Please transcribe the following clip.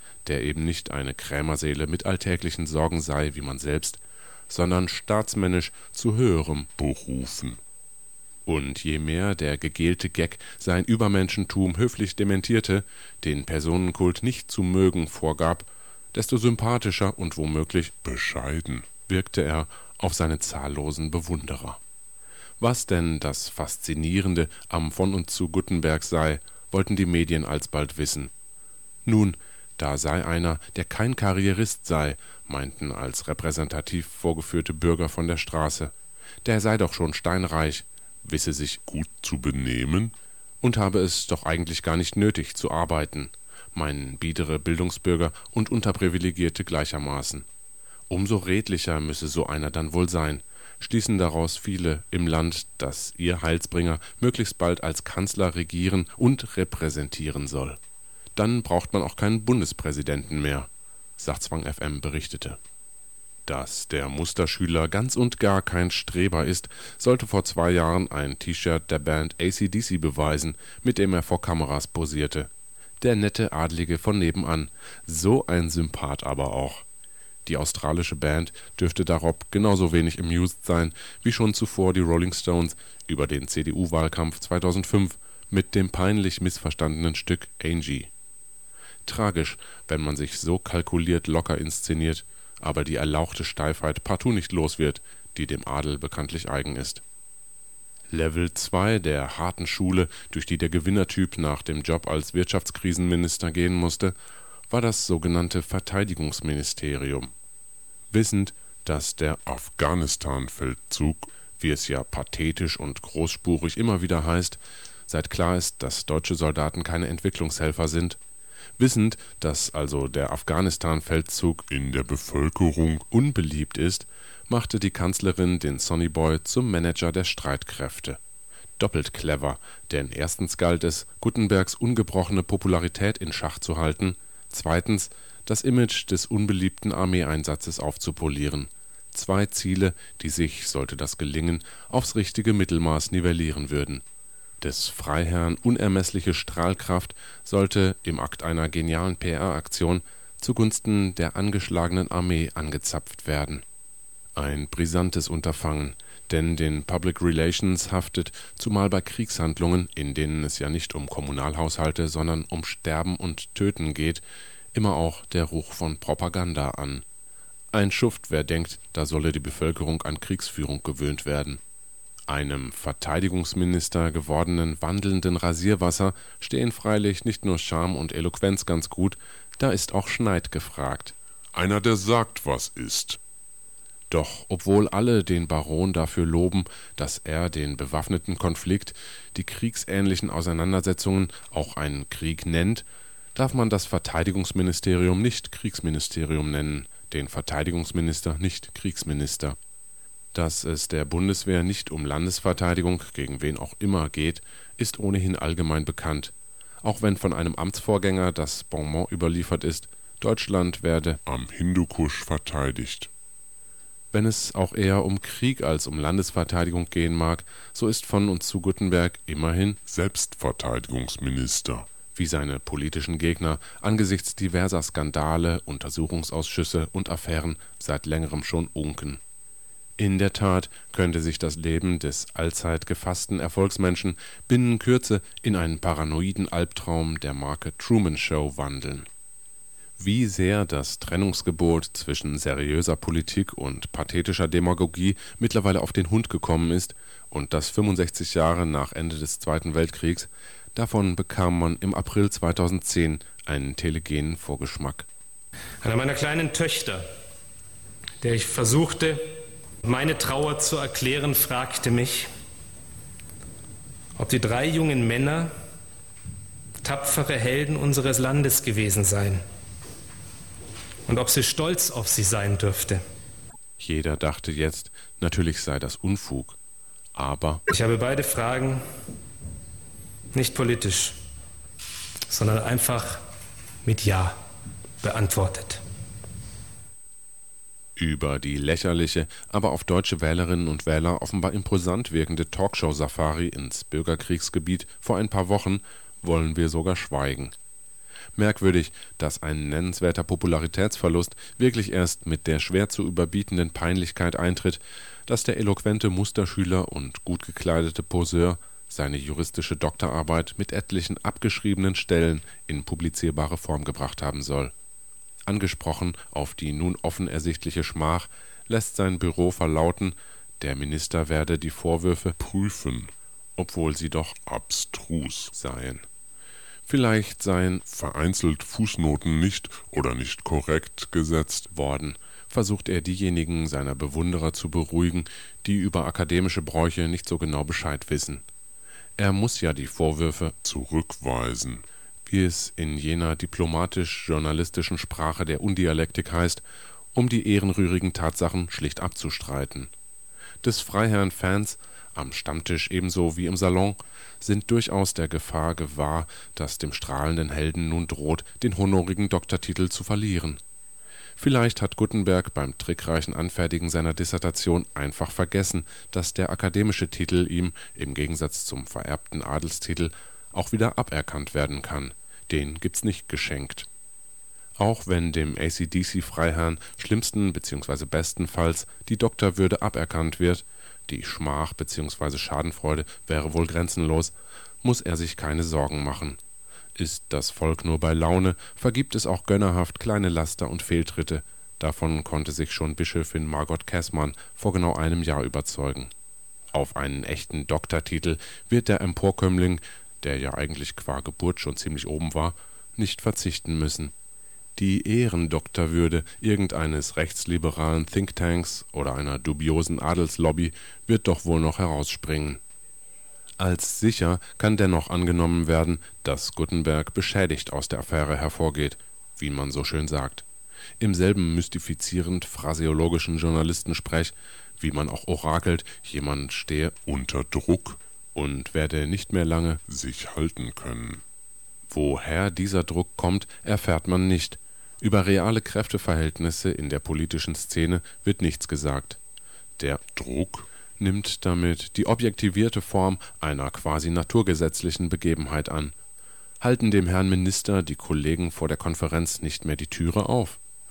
der eben nicht eine Krämerseele mit alltäglichen Sorgen sei wie man selbst, sondern staatsmännisch zu höherem berufen und je mehr der gegelte Gag sein Übermenschentum höflich dementierte, den Personenkult nicht zu mögen vorgab, desto sympathischer und womöglich bescheiden wirkte er auf seine zahllosen Bewunderer. Was denn das Faszinierende am von und zu Guttenberg sei, wollten die Medien alsbald wissen. Nun, da sei einer, der kein Karrierist sei, meinten als repräsentativ vorgeführte Bürger von der Straße. Der sei doch schon steinreich, wisse sich gut zu benehmen und habe es doch eigentlich gar nicht nötig zu arbeiten, meinen biedere Bildungsbürger und Unterprivilegierte gleichermaßen. Umso redlicher müsse so einer dann wohl sein, schließen daraus viele im Land, das ihr Heilsbringer möglichst bald als Kanzler regieren und repräsentieren soll. Dann braucht man auch keinen Bundespräsidenten mehr, Sachzwang FM berichtete dass der Musterschüler ganz und gar kein Streber ist, sollte vor zwei Jahren ein T-Shirt der Band AC/DC beweisen, mit dem er vor Kameras posierte. Der nette Adlige von nebenan, so ein Sympath aber auch. Die australische Band dürfte darauf genauso wenig amused sein wie schon zuvor die Rolling Stones über den CDU-Wahlkampf 2005 mit dem peinlich missverstandenen Stück Angie. Tragisch, wenn man sich so kalkuliert locker inszeniert aber die erlauchte Steifheit partout nicht los wird, die dem Adel bekanntlich eigen ist. Level 2 der harten Schule, durch die der Gewinnertyp nach dem Job als Wirtschaftskrisenminister gehen musste, war das sogenannte Verteidigungsministerium. Wissend, dass der Afghanistan-Feldzug, wie es ja pathetisch und großspurig immer wieder heißt, seit klar ist, dass deutsche Soldaten keine Entwicklungshelfer sind, Wissend, dass also der Afghanistan-Feldzug in der Bevölkerung unbeliebt ist, machte die Kanzlerin den Sonnyboy zum Manager der Streitkräfte. Doppelt clever, denn erstens galt es, Guttenbergs ungebrochene Popularität in Schach zu halten, zweitens das Image des unbeliebten Armeeeinsatzes aufzupolieren. Zwei Ziele, die sich, sollte das gelingen, aufs richtige Mittelmaß nivellieren würden des Freiherrn unermessliche Strahlkraft sollte im Akt einer genialen PR-Aktion zugunsten der angeschlagenen Armee angezapft werden. Ein brisantes Unterfangen, denn den Public Relations haftet, zumal bei Kriegshandlungen, in denen es ja nicht um Kommunalhaushalte, sondern um Sterben und Töten geht, immer auch der Ruch von Propaganda an. Ein Schuft, wer denkt, da solle die Bevölkerung an Kriegsführung gewöhnt werden. Einem Verteidigungsminister gewordenen wandelnden Rasierwasser stehen freilich nicht nur Charme und Eloquenz ganz gut, da ist auch Schneid gefragt. Einer, der sagt, was ist. Doch obwohl alle den Baron dafür loben, dass er den bewaffneten Konflikt, die kriegsähnlichen Auseinandersetzungen auch einen Krieg nennt, darf man das Verteidigungsministerium nicht Kriegsministerium nennen, den Verteidigungsminister nicht Kriegsminister. Dass es der Bundeswehr nicht um Landesverteidigung gegen wen auch immer geht, ist ohnehin allgemein bekannt, auch wenn von einem Amtsvorgänger das Bonmot überliefert ist, Deutschland werde am Hindukusch verteidigt. Wenn es auch eher um Krieg als um Landesverteidigung gehen mag, so ist von und zu Guttenberg immerhin Selbstverteidigungsminister. wie seine politischen Gegner angesichts diverser Skandale, Untersuchungsausschüsse und Affären seit längerem schon unken in der Tat könnte sich das Leben des allzeit gefassten Erfolgsmenschen binnen Kürze in einen paranoiden Albtraum der Marke Truman Show wandeln. Wie sehr das Trennungsgebot zwischen seriöser Politik und pathetischer Demagogie mittlerweile auf den Hund gekommen ist, und das 65 Jahre nach Ende des Zweiten Weltkriegs, davon bekam man im April 2010 einen telegenen Vorgeschmack. Einer meiner kleinen Töchter, der ich versuchte, meine Trauer zu erklären, fragte mich, ob die drei jungen Männer tapfere Helden unseres Landes gewesen seien und ob sie stolz auf sie sein dürfte. Jeder dachte jetzt, natürlich sei das Unfug, aber ich habe beide Fragen nicht politisch, sondern einfach mit Ja beantwortet. Über die lächerliche, aber auf deutsche Wählerinnen und Wähler offenbar imposant wirkende Talkshow-Safari ins Bürgerkriegsgebiet vor ein paar Wochen wollen wir sogar schweigen. Merkwürdig, dass ein nennenswerter Popularitätsverlust wirklich erst mit der schwer zu überbietenden Peinlichkeit eintritt, dass der eloquente Musterschüler und gut gekleidete Poseur seine juristische Doktorarbeit mit etlichen abgeschriebenen Stellen in publizierbare Form gebracht haben soll Angesprochen auf die nun offen ersichtliche Schmach, lässt sein Büro verlauten, der Minister werde die Vorwürfe prüfen, obwohl sie doch abstrus seien. Vielleicht seien vereinzelt Fußnoten nicht oder nicht korrekt gesetzt worden, versucht er diejenigen seiner Bewunderer zu beruhigen, die über akademische Bräuche nicht so genau Bescheid wissen. Er muss ja die Vorwürfe zurückweisen wie es in jener diplomatisch-journalistischen Sprache der Undialektik heißt, um die ehrenrührigen Tatsachen schlicht abzustreiten. Des Freiherrn Fans, am Stammtisch ebenso wie im Salon, sind durchaus der Gefahr gewahr, dass dem strahlenden Helden nun droht, den honorigen Doktortitel zu verlieren. Vielleicht hat Guttenberg beim trickreichen Anfertigen seiner Dissertation einfach vergessen, dass der akademische Titel ihm, im Gegensatz zum vererbten Adelstitel, auch wieder aberkannt werden kann. Den gibt's nicht geschenkt. Auch wenn dem ACDC-Freiherrn schlimmsten bzw. bestenfalls die Doktorwürde aberkannt wird, die Schmach bzw. Schadenfreude wäre wohl grenzenlos, muss er sich keine Sorgen machen. Ist das Volk nur bei Laune, vergibt es auch gönnerhaft kleine Laster und Fehltritte. Davon konnte sich schon Bischöfin Margot Käßmann vor genau einem Jahr überzeugen. Auf einen echten Doktortitel wird der Emporkömmling der ja eigentlich qua Geburt schon ziemlich oben war, nicht verzichten müssen. Die Ehrendoktorwürde irgendeines rechtsliberalen Thinktanks oder einer dubiosen Adelslobby wird doch wohl noch herausspringen. Als sicher kann dennoch angenommen werden, dass Gutenberg beschädigt aus der Affäre hervorgeht, wie man so schön sagt. Im selben mystifizierend phraseologischen Journalistensprech, wie man auch orakelt, jemand stehe unter Druck und werde nicht mehr lange sich halten können. Woher dieser Druck kommt, erfährt man nicht. Über reale Kräfteverhältnisse in der politischen Szene wird nichts gesagt. Der Druck nimmt damit die objektivierte Form einer quasi naturgesetzlichen Begebenheit an. Halten dem Herrn Minister die Kollegen vor der Konferenz nicht mehr die Türe auf?